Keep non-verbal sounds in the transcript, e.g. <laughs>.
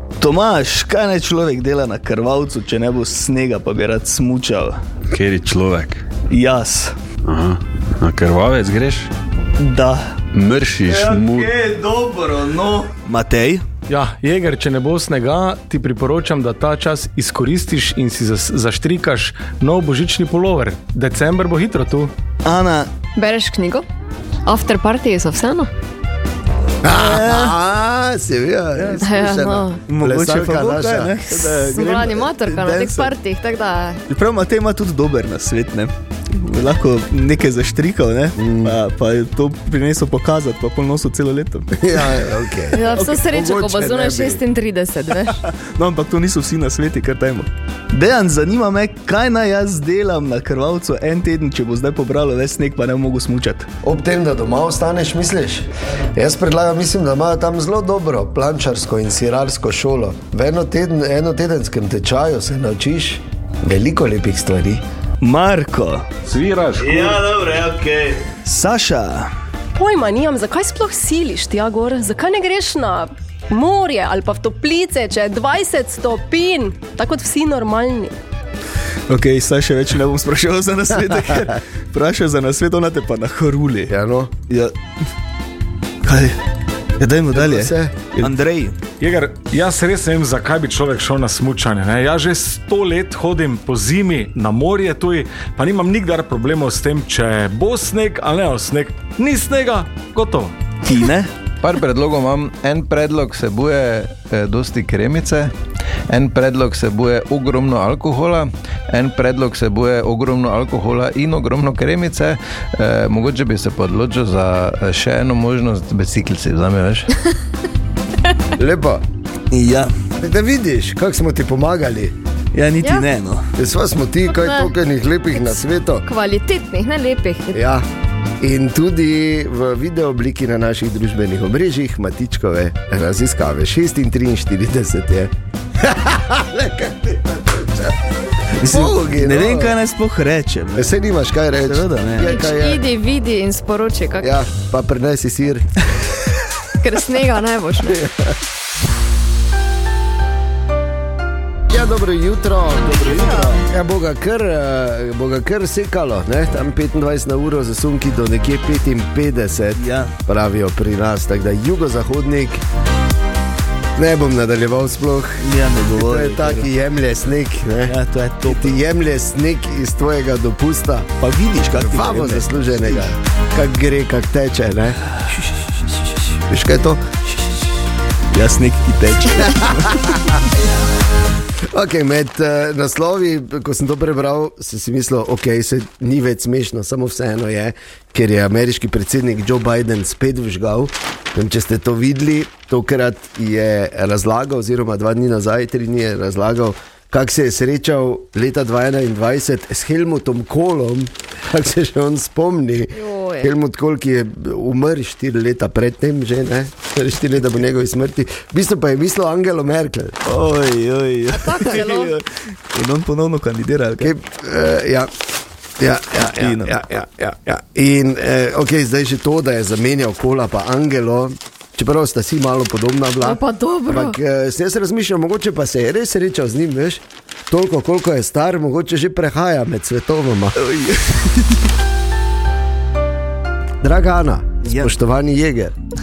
Tomaš, kaj naj človek dela na krvavcu, če ne bo snega, pa bi rad smučal? Ker je človek, Jaz, Aha. na krvavec greš, da. mršiš mu. dobro, no. Matej, Ja, Jeger, če ne bo snega, ti priporočam, da ta čas izkoristiš in si zas- zaštrikaš nov božični polover. December bo hitro tu. Ana, Bereš knjigo? After party so vseeno? A, se ve, Eh. ja, no. mogoče pa bo kaj, ne? Eh, Sem bila animatorka na teh partih, tako da Prav, Matej ima tudi dober nasvet, ne? Bi Lahko nekaj zaštrikal, ne? Pa, pa je to prinesel pokazati, pa polnosil celo leto. Ja, okay. <laughs> ja, vso okay, srečo, ko mogoče bo ne zunaj bi. 36, veš. <laughs> No, ampak to niso vsi na svetu, kar tajmo. Dejan, zanima me, kaj naj jaz delam na krvavcu en teden, če bo zdaj pobralo ves sneg, pa ne mogo smučati. Ob tem, da doma ostaneš, misliš? Jaz predlagam, mislim, da imajo tam zelo dobro plančarsko in sirarsko šolo. V enoteden, enotedenskem tečaju se naučiš veliko lepih stvari. Marko, Sviraš, ja. Saša, Pojma nimam, zakaj sploh siliš ti, Agor? Zakaj ne greš na morje ali pa v toplice, če je 20 stopinj, tako kot vsi normalni? ok, Saša več ne bom sprašal za nasvet, <laughs> ker vprašaj za nasvet, ona te pa na horuli. Ja, no. Ja. Kaj? Ja, dajmo dalje. vse. Andrej, Jeger, jaz res ne vem, zakaj bi človek šel na smutanje. Ne? Jaz že sto let hodim po zimi na morje, tuj, pa nimam nikdar problemov s tem, če bo sneg ali ne bo sneg. Ni snega, gotovo. ti ne? Par predlogov imam. En predlog vsebuje eh, dosti kremice, en predlog vsebuje ogromno alkohola, en predlog vsebuje ogromno alkohola in ogromno kremice. Eh, mogoče bi se pa odločil za eh, še eno možnost, biciklice, vzameš. Lepo. Ja. Da vidiš, kako smo ti pomagali. Ja, niti Ja. ja. ne. No. Sva smo ti, kaj Ne. tokenih lepih na svetu. Kvalitetnih, ne lepih. Ja. In tudi v video obliki na naših družbenih omrežjih, matičkove raziskave 46 je. <laughs> Le, kaj ti pa teče? Mislim, Bogi, ne no. vem, kaj naj sploh rečem. Saj nimaš kaj reči. Seveda ne. Je, kaj je. Idi, vidi in sporoči, kak, ja. Ja, pa prenesi sir. ker snega ne boš. <laughs> Ne. Ja, dobro jutro. Dobro jutro. Ja, boga kar, eh, bo ga kar sekalo, ne? tam 25 na uro za sunki do nekje 55, Ja. pravijo pri nas, tako da jugozahodnik. Ne bom nadaljeval sploh. Ja, ne To govori. je taki jemlje sneg, ne? Ja, to je to. Ti jemlje sneg iz tvojega dopusta, Pa vidiš, kako ti vabo grem, ne. zasluženega, kak gre, kak teče, ne? Veš kaj je to? Jaz nek ki <laughs> teče. Okay, med uh, naslovi, ko sem to prebral, sem si mislil, da okay, ni več smešno, samo vseeno je, ker je ameriški predsednik Joe Biden spet vžgal. Vem, če ste to videli, tokrat je razlagal, oziroma dva dni nazaj, tri dni je razlagal, kako se je srečal leta 2021 s Helmutom Kolom, <laughs> kako se še on spomni. Joj. Helmut Kohl, ki je umrl štiri leta predtem, že ne, Torej štiri leta po njegovi smrti, v bistvu pa je mislil Angelo Merkel. Oj, oj, tako no. no. celo? oj. In on ponovno kandidira. ali kaj? Kep, uh, ja. Ja, ja, ja, In- ja, ja, ja, ja. In eh, okay, zdaj že to, da je zamenjal kola, pa Angelo, čeprav sta si malo podobna bila. Ja, pa dobro. Ampak eh, sem jaz razmišljal, mogoče pa se je res srečal z njim, veš, toliko koliko je star, mogoče že prehaja med <laughs> svetovoma. Draga Ana, Ja. spoštovani Jeger,